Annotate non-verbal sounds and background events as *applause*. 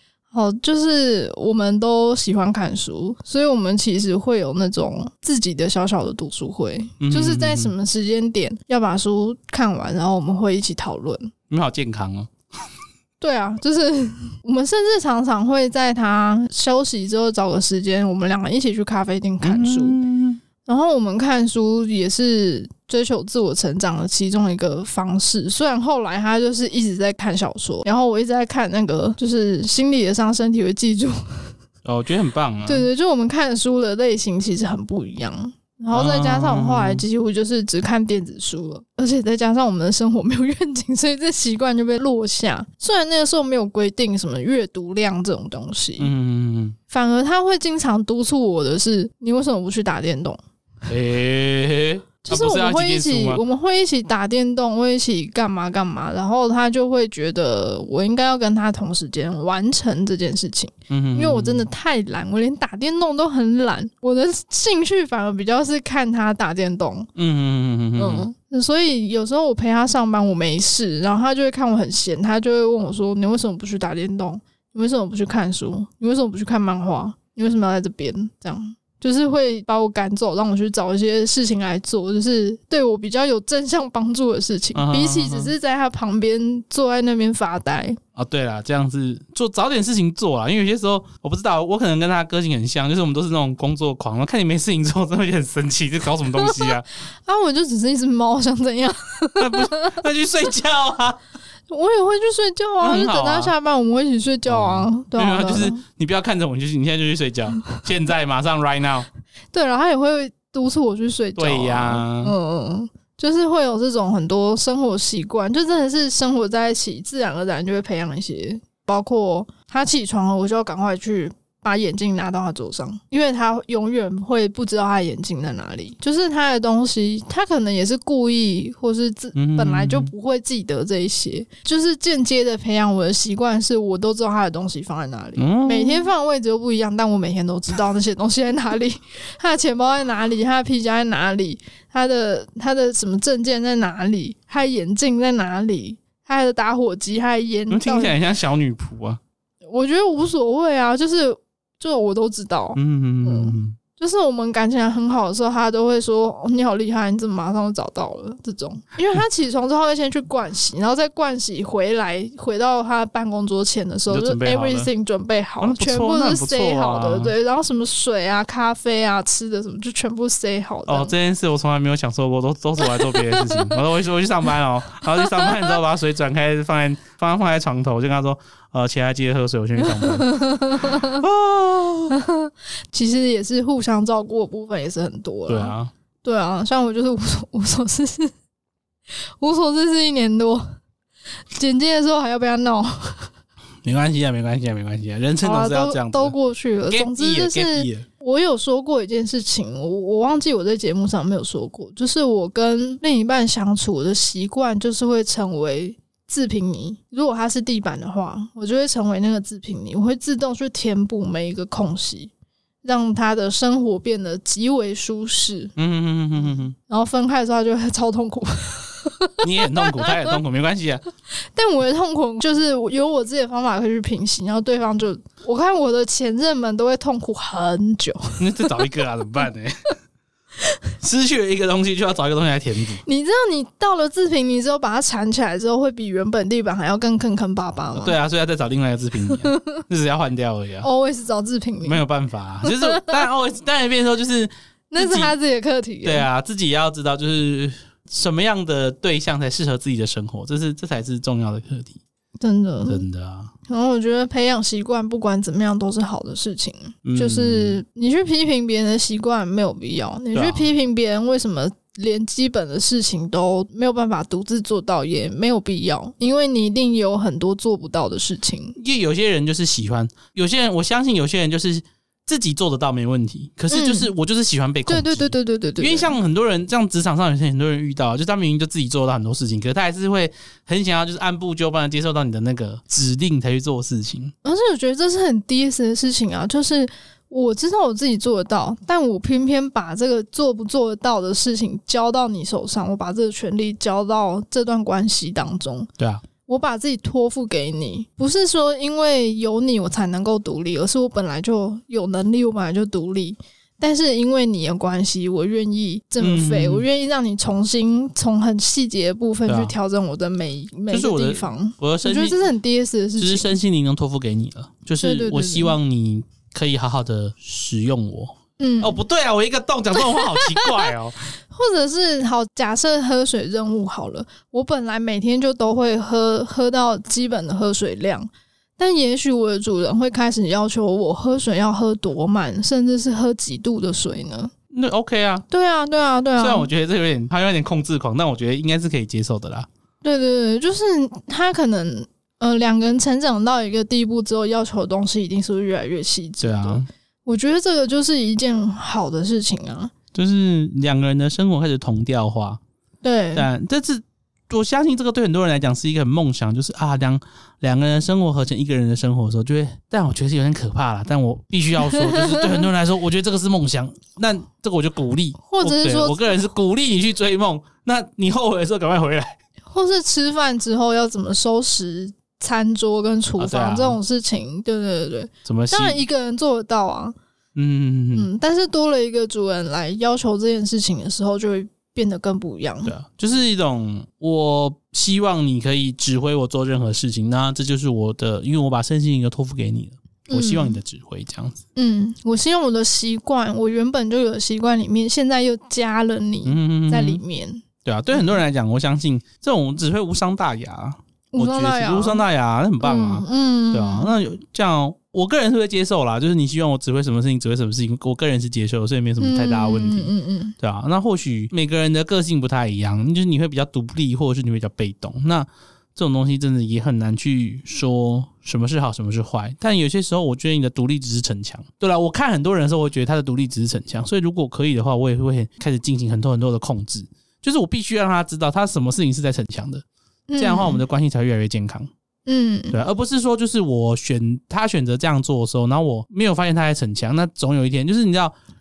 好，就是我们都喜欢看书，所以我们其实会有那种自己的小小的读书会，嗯就是在什么时间点要把书看完，然后我们会一起讨论。你们好健康哦。对啊，就是 *laughs* 我们甚至常常会在他休息之后找个时间，我们两个一起去咖啡厅看书。嗯然后我们看书也是追求自我成长的其中一个方式。虽然后来他就是一直在看小说，然后我一直在看那个，就是心理的伤，身体会记住。哦，我觉得很棒啊。 *laughs* 对对，就我们看书的类型其实很不一样。然后再加上我后来几乎就是只看电子书了，而且再加上我们的生活没有愿景，所以这习惯就被落下。虽然那个时候没有规定什么阅读量这种东西，嗯，反而他会经常督促我的是：你为什么不去打电动？诶、就是啊不我们要会一起念起，书吗我们会一起打电动，会一起干嘛干嘛，然后他就会觉得我应该要跟他同时间完成这件事情，嗯因为我真的太懒，我连打电动都很懒，我的兴趣反而比较是看他打电动，嗯嗯嗯嗯嗯，所以有时候我陪他上班，我没事，然后他就会看我很闲，他就会问我说：“你为什么不去打电动？你为什么不去看书？你为什么不去看漫画？你为什么要在这边？”这样就是会把我赶走，让我去找一些事情来做，就是对我比较有正向帮助的事情嗯哼，比起嗯哼只是在他旁边坐在那边发呆。哦，对啦，这样是做找点事情做啦，因为有些时候我不知道，我可能跟他个性很像，就是我们都是那种工作狂，然后看你没事情做，真的会很生气，这搞什么东西 *laughs* 啊？啊，我就只是一只猫， *laughs* 想怎样？那不那去睡觉啊！我也会去睡觉啊，就那很好啊等他下班，我们会一起睡觉啊。对没有啊，啊对啊 *laughs* 就是你不要看着我，你就是你现在就去睡觉，现在马上 right now。对，啊然后他也会督促我去睡觉、对呀、嗯嗯，嗯，就是会有这种很多生活习惯，就真的是生活在一起，自然而然就会培养一些，包括他起床了，我就要赶快去。把眼镜拿到他桌上，因为他永远会不知道他的眼镜在哪里。就是他的东西，他可能也是故意，或是自嗯本来就不会记得这一些。就是间接的培养我的习惯，是我都知道他的东西放在哪里。嗯每天放的位置又不一样，但我每天都知道那些东西在哪里，他的钱包在哪里，他的皮夹在哪里，他的他的什么证件在哪里，他的眼镜在哪里，他的打火机，他的烟你，们嗯听起到来很像小女仆啊。底我觉得无所谓啊，就是就我都知道，嗯嗯嗯嗯。就是我们感情还很好的时候，他都会说、哦你好厉害，你怎么马上就找到了？”这种，因为他起床之后会先去盥洗，然后再盥洗回来，回到他办公桌前的时候，你就就是准备好了 everything 准备好，哦那不错全部那都很是不塞错好的，啊对，然后什么水啊、咖啡啊、吃的什么，就全部塞好的。哦，这件事我从来没有享受过，都都是我来做别的事情。我说我去我去上班哦，然后去上班，你知道把水转开，放在放放在床头，我就跟他说，呃，起来记得喝水，我先去上班。 *laughs* 哦，其实也是互相照顾的部分也是很多了。对，啊，对啊，像我就是无所无所事事， *laughs* 无所事事一年多，简介的时候还要被他闹。诶、没关系啊，没关系啊，没关系啊，人生好啊，总是要这样都子。都过去了。 get 总之就 it，get 是 it 我有说过一件事情，我我忘记我在节目上没有说过，就是我跟另一半相处的习惯就是会成为自评泥。如果它是地板的话，我就会成为那个自评泥，我会自动去填补每一个空隙，让他的生活变得极为舒适。嗯嗯嗯嗯嗯然后分开的时候，他就会 *laughs* 超痛苦。嗯， *laughs* 你也很痛苦，他也很痛苦，没关系啊。但我的痛苦就是有我自己的方法可以去平息，然后对方就我看我的前任们都会痛苦很久。那再找一个啊，怎么办呢？失去了一个东西，就要找一个东西来填补。你知道你到了自评你之后把它缠起来之后，会比原本地板还要更坑坑巴巴吗？对啊，所以要再找另外一个自评你啊，就只要换掉而已啊， ，always 找自评你没，有办法啊。就是我当然哦，当然变成说就是那是他自己的课题。对，啊，自己要知道就是什么样的对象才适合自己的生活，这是这才是重要的课题。真的。真的啊，然后我觉得培养习惯，不管怎么样都是好的事情。嗯就是你去批评别人的习惯没有必要，你对去啊批评别人为什么连基本的事情都没有办法独自做到，也没有必要，因为你一定有很多做不到的事情。因为有些人就是喜欢，有些人我相信有些人就是自己做得到没问题，可是就是、我就是喜欢被控对制。嗯对对对对对对，因为像很多人，像职场上有些很多人遇到，就是他明明就自己做到很多事情，可是他还是会很想要就是按部就班的接受到你的那个指令才去做事情。而且我觉得这是很 D S 的事情啊，就是我知道我自己做得到，但我偏偏把这个做不做得到的事情交到你手上，我把这个权利交到这段关系当中，对啊，我把自己托付给你，不是说因为有你我才能够独立，而是我本来就有能力，我本来就独立。但是因为你的关系，我愿意这么费，嗯我愿意让你重新从很细节的部分对啊去调整我的每、每就一是个我的地方。我的我身觉得这心是很 D S 的事只情。是身心灵能托付给你了，就对对是对我对希望你可以好好的使用我。嗯，哦，不对啊，我一个洞讲这种话好奇怪 *laughs* 哦。或者是好，假设喝水任务好了，我本来每天就都会喝喝到基本的喝水量，但也许我的主人会开始要求我喝水要喝多满，甚至是喝几度的水呢？那 OK 啊，对啊，对啊，对啊。虽然我觉得这有点他有点控制狂，但我觉得应该是可以接受的啦。对对对，就是他可能呃两个人成长到一个地步之后，要求的东西一定是会越来越细致对的。啊，我觉得这个就是一件好的事情啊。就是两个人的生活开始同调化。对，但啊但是我相信这个对很多人来讲是一个很梦想，就是啊，两两个人生活合成一个人的生活的时候，就会，但我觉得是有点可怕啦。但我必须要说，就是对很多人来说，我觉得这个是梦想。那这个我就鼓励，或者是我对说我个人是鼓励你去追梦。那你后悔的时候赶快回来。或是吃饭之后要怎么收拾餐桌跟厨啊对房、啊这种事情，对对对对，怎么吸？当然一个人做得到啊，嗯嗯嗯，嗯，但是多了一个主人来要求这件事情的时候，就会变得更不一样。对啊，就是一种我希望你可以指挥我做任何事情。那这就是我的，因为我把身心灵都托付给你了。我希望你的指挥这样子，嗯，我希望我的习惯，我原本就有的习惯里面，现在又加了你嗯，嗯嗯嗯在里面，对啊，对很多人来讲，我相信这种只会无伤大雅，我觉伤大得雅，是无伤大雅，那很棒啊，嗯，嗯对啊，，那有这样，我个人是会接受啦，就是你希望我指挥什么事情，指挥什么事情，我个人是接受，所以没有什么太大的问题，嗯嗯嗯对啊，那或许每个人的个性不太一样，就是你会比较独立，或者是你会比较被动，那这种东西真的也很难去说什么是好，什么是坏，但有些时候我觉得你的独立只是逞强，对啦，我看很多人的时候，我会觉得他的独立只是逞强，所以如果可以的话，我也会开始进行很多很多的控制。就是我必须让他知道他什么事情是在逞强的，嗯，这样的话我们的关系才会越来越健康，嗯对啊、而不是说就是我选他选择这样做的时候，然后我没有发现他在逞强，那总有一天就是你知道，